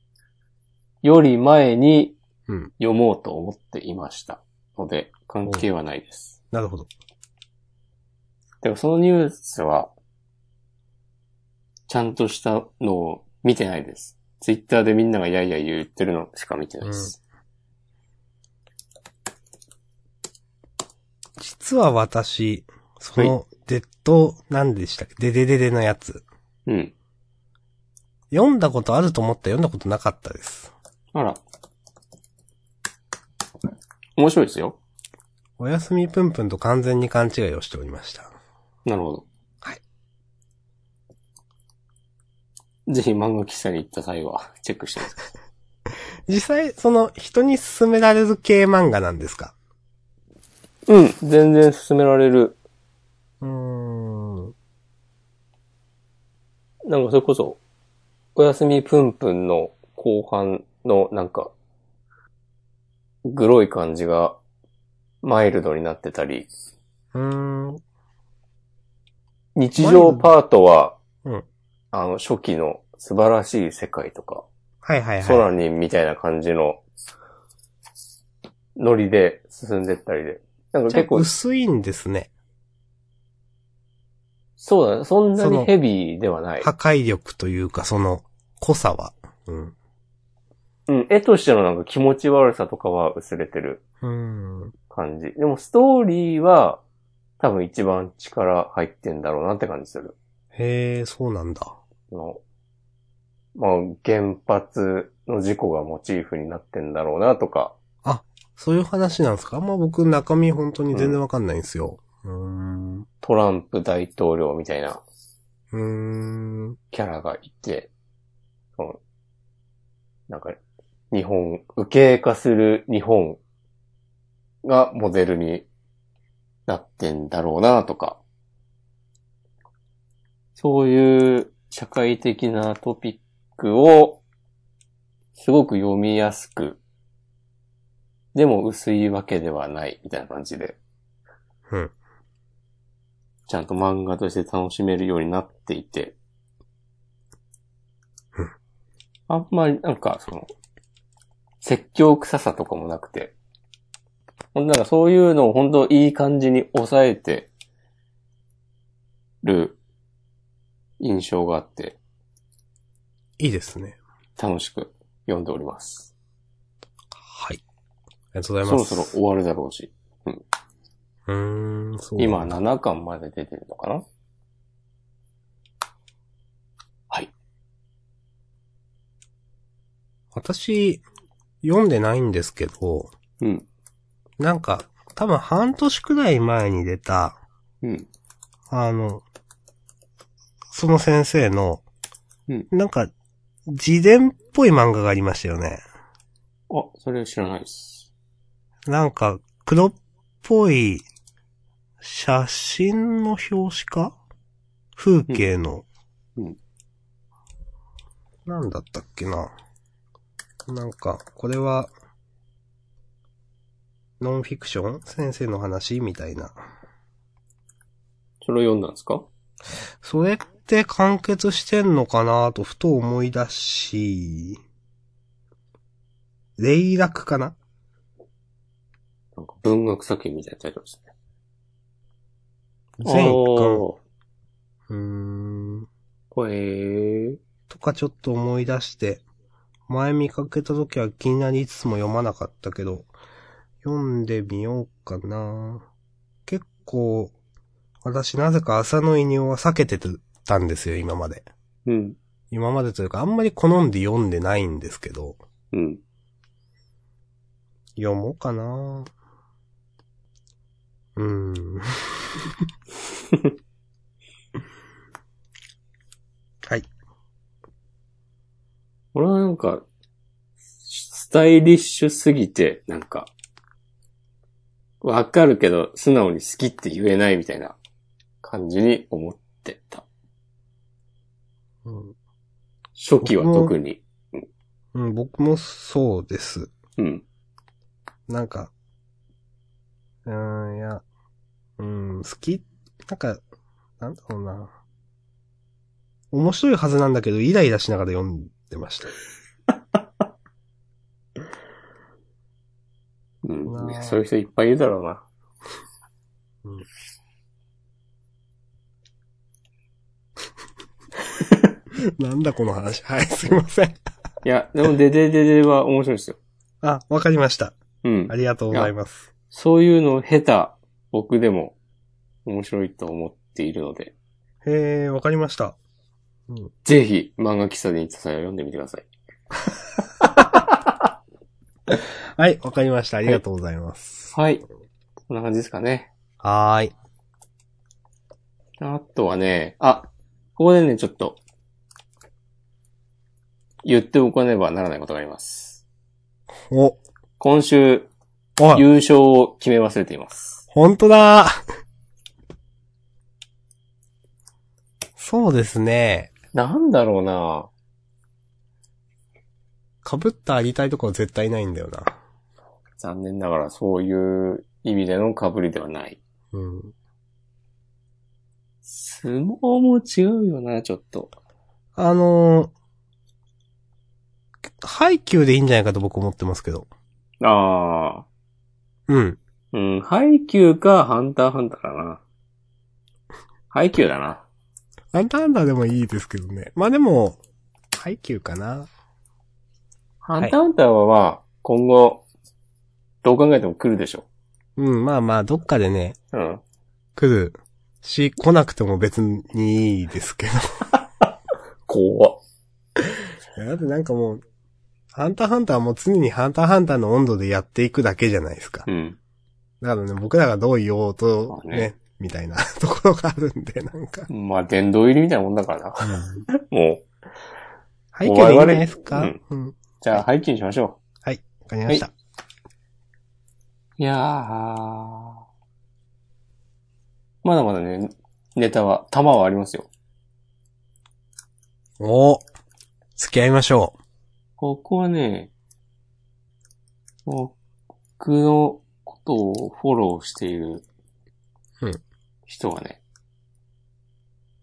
より前にうん。読もうと思っていましたので、関係はないです。なるほど。でもそのニュースは、ちゃんとしたのを見てないです。ツイッターでみんながやいやい言ってるのしか見てないです。実は私、その、デッド、何でしたっけデデデデのやつ。うん。読んだことあると思ったら読んだことなかったです。あら。面白いですよ。おやすみぷんぷんと完全に勘違いをしておりました。なるほど。はい。ぜひ漫画喫茶に行った際はチェックしてください。実際、その、人に勧められる系漫画なんですかうん、全然勧められる。うーん。なんかそれこそ、おやすみぷんぷんの後半のなんか、グロい感じがマイルドになってたり、うーん。日常パートは、うんあの、初期の素晴らしい世界とか、はいはいはい。空にみたいな感じのノリで進んでったりで。なんかじゃあ結構、薄いんですね。そうだね。そんなそのにヘビーではない破。壊力というか、その、濃さは。うん。うん。絵としてのなんか気持ち悪さとかは薄れてるうん。感じ。でもストーリーは多分一番力入ってんだろうなって感じする。へえ、そうなんだ。あのまあ、原発の事故がモチーフになってんだろうなとか、そういう話なんですかあんま僕中身本当に全然わかんないんですよ。うーん。うトランプ大統領みたいなーん。キャラがいて、そのなんか、日本、右傾化する日本がモデルになってんだろうなとか、そういう社会的なトピックをすごく読みやすく、でも薄いわけではないみたいな感じで、うん。ちゃんと漫画として楽しめるようになっていてうん、あんまりなんかその、説教臭さとかもなくて、ほんならそういうのを本当いい感じに抑えてる印象があって、いいですね。楽しく読んでおります。はい。ありがとうございそまろす。そろ終わるだろうし、うーん、そう。今7巻まで出てるのかな私、読んでないんですけど、うん。なんか、多分半年くらい前に出た、うん。あの、その先生の、うんなんか、自伝っぽい漫画がありましたよね。あ、それ知らないです。なんか、黒っぽい写真の表紙か風景の、うんうんなんだったっけな。なんか、これは、ノンフィクション先生の話みたいな。それを読んだんですかそれって完結してんのかなとふと思い出し、レイラクかななんか文学作品みたいなタイトルですね。全巻。おーうーん。これ、えとかちょっと思い出して、前見かけた時は気になりつつも読まなかったけど、読んでみようかな。結構、私なぜか朝の異尿は避けてたんですよ、今まで。うん。今までというか、あんまり好んで読んでないんですけど、うん。読もうかな。うーん。 はい。俺はなんか、スタイリッシュすぎて、なんか、わかるけど、素直に好きって言えないみたいな感じに思ってた。うん初期は特に。うん、僕もそうです。うん。なんか、うーん、いや、うん、好き、なんか、なんだろうな。面白いはずなんだけど、イライラしながら読んでました。うん。うわーそういう人いっぱいいるだろうな。 なんだこの話。はい、すいません。いや、でも、デデデデは面白いですよ。あ、わかりました。うんあ。りがとうございます。そういうのを下手、僕でも面白いと思っているので、へえ、わかりました。ぜひ漫画喫茶で行った際は読んでみてください。はい、わかりました。ありがとうございます。はい。こんな感じですかね。はーい。あとはね、あ、ここでね、ちょっと、言っておかねばならないことがあります。お、今週、おい、優勝を決め忘れています。ほんとだそうですね。なんだろうな被ったありたいとこは絶対ないんだよな。残念ながらそういう意味での被りではない。うん。相撲も違うよな、ちょっと。あのー、ハイキューでいいんじゃないかと僕思ってますけど。ああ。うん。うん、ハイキューか、ハンターハンターだな。ハイキューだな。アンターハンターでもいいですけどね。まあでも、ハイキューかな。ハンターハンターはまあ、今後、どう考えても来るでしょ。うん、まあまあ、どっかでね、うん。来るし、来なくても別にいいですけど。怖っ。だってなんかもう、ハンターハンターはもう常にハンターハンターの温度でやっていくだけじゃないですか。うん。だからね、僕らがどう言おうと、まあねね、みたいな ところがあるんで、なんか。まあ、殿堂入りみたいなもんだからな。もう。背景でいいんじゃないですか我うん々。うん。わ、じゃあ、廃棄にしましょかりました。う。いやー。まだまだね、ネタは、玉はありますよ。お付き合いましょここはね、僕のことをフォローしているうん人がね、